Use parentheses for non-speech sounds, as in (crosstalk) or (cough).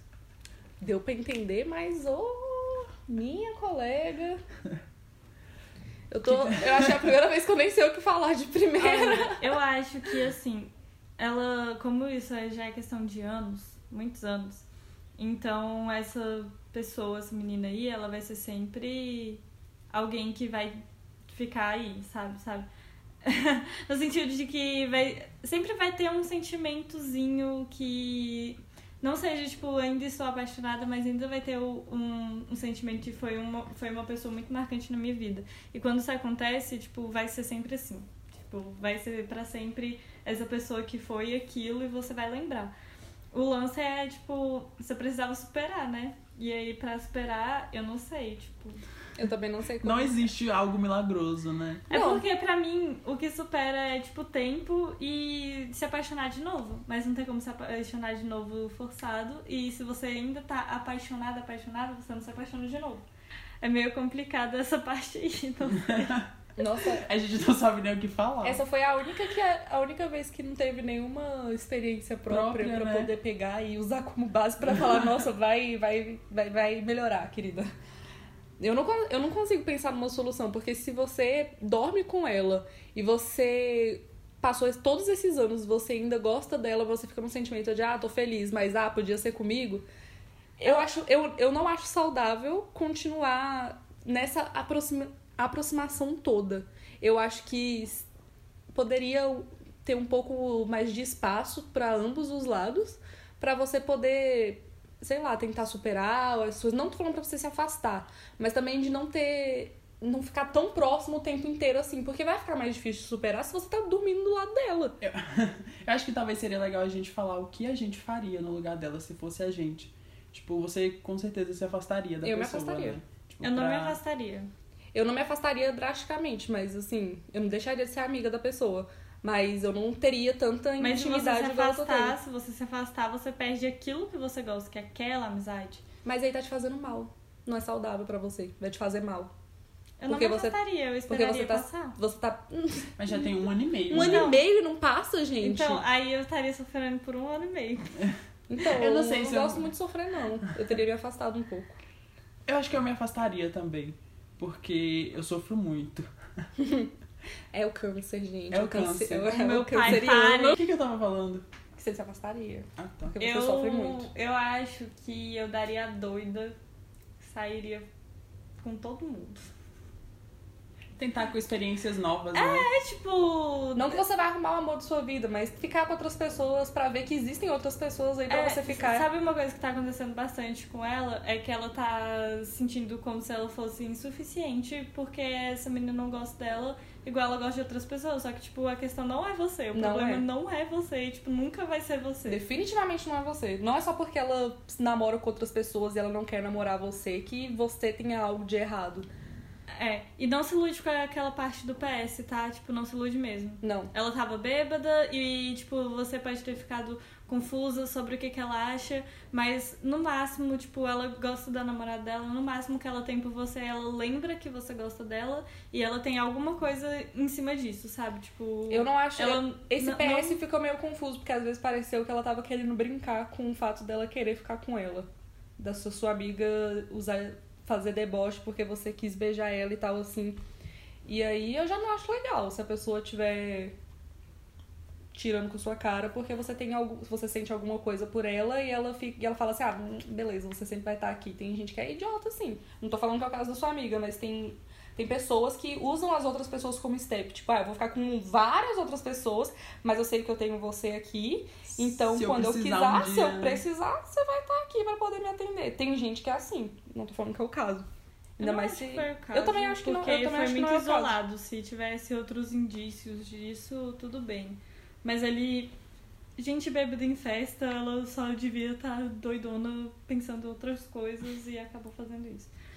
deu pra entender, mas ô, minha colega. Eu tô, eu acho que é a primeira vez que eu nem sei o que falar de primeira. Olha, eu acho que assim, ela, como isso já é questão de anos, muitos anos, então essa pessoa, essa menina aí, ela vai ser sempre alguém que vai ficar aí, sabe, sabe? (laughs) no sentido de que vai, sempre vai ter um sentimentozinho que não seja tipo ainda estou apaixonada, mas ainda vai ter o- um, um sentimento de foi uma, foi uma pessoa muito marcante na minha vida. E quando isso acontece, tipo, vai ser sempre assim. Tipo, vai ser pra sempre essa pessoa que foi aquilo e você vai lembrar. O lance é, tipo, você precisava superar, né? E aí, pra superar, eu não sei, tipo. Ah, Eu também não sei como. Não existe algo milagroso, né? É Não. porque, pra mim, o que supera é, tipo, tempo e se apaixonar de novo. Mas não tem como se apaixonar de novo forçado. E se você ainda tá apaixonado, apaixonado, você não se apaixona de novo. É meio complicado essa (laughs) parte aí. Então... Nossa, A gente não sabe nem o que falar. essa foi a única que é, a, a única vez que não teve nenhuma experiência própria, Própria, pra né? poder pegar e usar como base pra falar, nossa, vai, vai, vai, vai melhorar, querida. Eu não, con- eu não consigo pensar numa solução, porque se você dorme com ela e você passou es- todos esses anos, você ainda gosta dela, você fica num sentimento de, ah, tô feliz, mas ah, podia ser comigo. Eu, acho, eu, eu não acho saudável continuar nessa aproxima, aproximação toda. Eu acho que s- poderia ter um pouco mais de espaço pra ambos os lados, pra você poder, sei lá, tentar superar as suas. Não tô falando pra você se afastar, mas também de não ter. Não ficar tão próximo o tempo inteiro assim, porque vai ficar mais difícil de superar se você tá dormindo do lado dela. Eu acho que talvez seria legal a gente falar o que a gente faria no lugar dela se fosse a gente. Tipo, você com certeza se afastaria da Eu me pessoa. afastaria. Né? Tipo, Eu não pra- me afastaria. Eu não me afastaria drasticamente, mas assim, eu não deixaria de ser amiga da pessoa. Mas eu não teria tanta Mas se você se intimidade igual eu tô afastar, tendo. se você se afastar, você perde aquilo que você gosta, que é aquela amizade. Mas aí tá te fazendo mal. Não é saudável pra você. Vai te fazer mal. Eu não Porque me você- afastaria, eu Porque esperaria você tá. passar. Você tá. Mas já tem um ano e meio. Um né? ano e meio e não passa, gente. Então, aí eu estaria sofrendo por um ano e meio. Então, Eu não sei se eu- gosto muito de sofrer, não. Eu teria me afastado um pouco. Eu acho que eu me afastaria também. Porque eu sofro muito. É o câncer, gente. É o câncer. É o, é Meu o pai canceriano. pare. O que, que eu tava falando? Que você se afastaria. Ah, tá. Porque você sofre muito. Eu acho que eu daria a doida, sairia com todo mundo. Tentar com experiências novas, né? É tipo. Não que você vai arrumar o amor de sua vida, mas ficar com outras pessoas pra ver que existem outras pessoas aí pra é, você ficar. Sabe uma coisa que tá acontecendo bastante com ela? É que ela tá sentindo como se ela fosse insuficiente porque essa menina não gosta dela igual ela gosta de outras pessoas. Só que, tipo, a questão não é você. O Não problema é. não é você. E, tipo, nunca vai ser você. Definitivamente não é você. Não é só porque ela se namora com outras pessoas e ela não quer namorar você que você tem algo de errado. É. E não se ilude com aquela parte do PS, tá? Tipo, não se ilude mesmo. Não. Ela tava bêbada e, tipo, você pode ter ficado confusa sobre o que, que ela acha, mas no máximo, tipo, ela gosta da namorada dela, no máximo que ela tem por você, ela lembra que você gosta dela e ela tem alguma coisa em cima disso, sabe? Tipo. Eu não acho. Ela- Esse não- PS ficou meio confuso, porque às vezes pareceu que ela tava querendo brincar com o fato dela querer ficar com ela. Da sua, sua amiga usar, fazer deboche porque você quis beijar ela e tal, assim. E aí eu já não acho legal se a pessoa tiver tirando com sua cara porque você tem algo, você sente alguma coisa por ela e ela fica e ela fala assim: "Ah, hum, beleza, você sempre vai estar aqui". Tem gente que é idiota assim. Não tô falando que é o caso da sua amiga, mas tem tem pessoas que usam as outras pessoas como step. Tipo, ah, eu vou ficar com várias outras pessoas, mas eu sei que eu tenho você aqui. Então, Se eu quando eu quiser, precisar um se dia, eu né? precisar, você vai estar aqui pra poder me atender. Tem gente que é assim. Não tô falando que é o caso. eu Ainda não mais acho se. que foi o caso, eu também acho que não, eu porque também foi acho que muito não é o caso. isolado. Se tivesse outros indícios disso, tudo bem. Mas ali. Gente bêbada em festa, ela só devia estar doidona pensando outras coisas e acabou fazendo isso.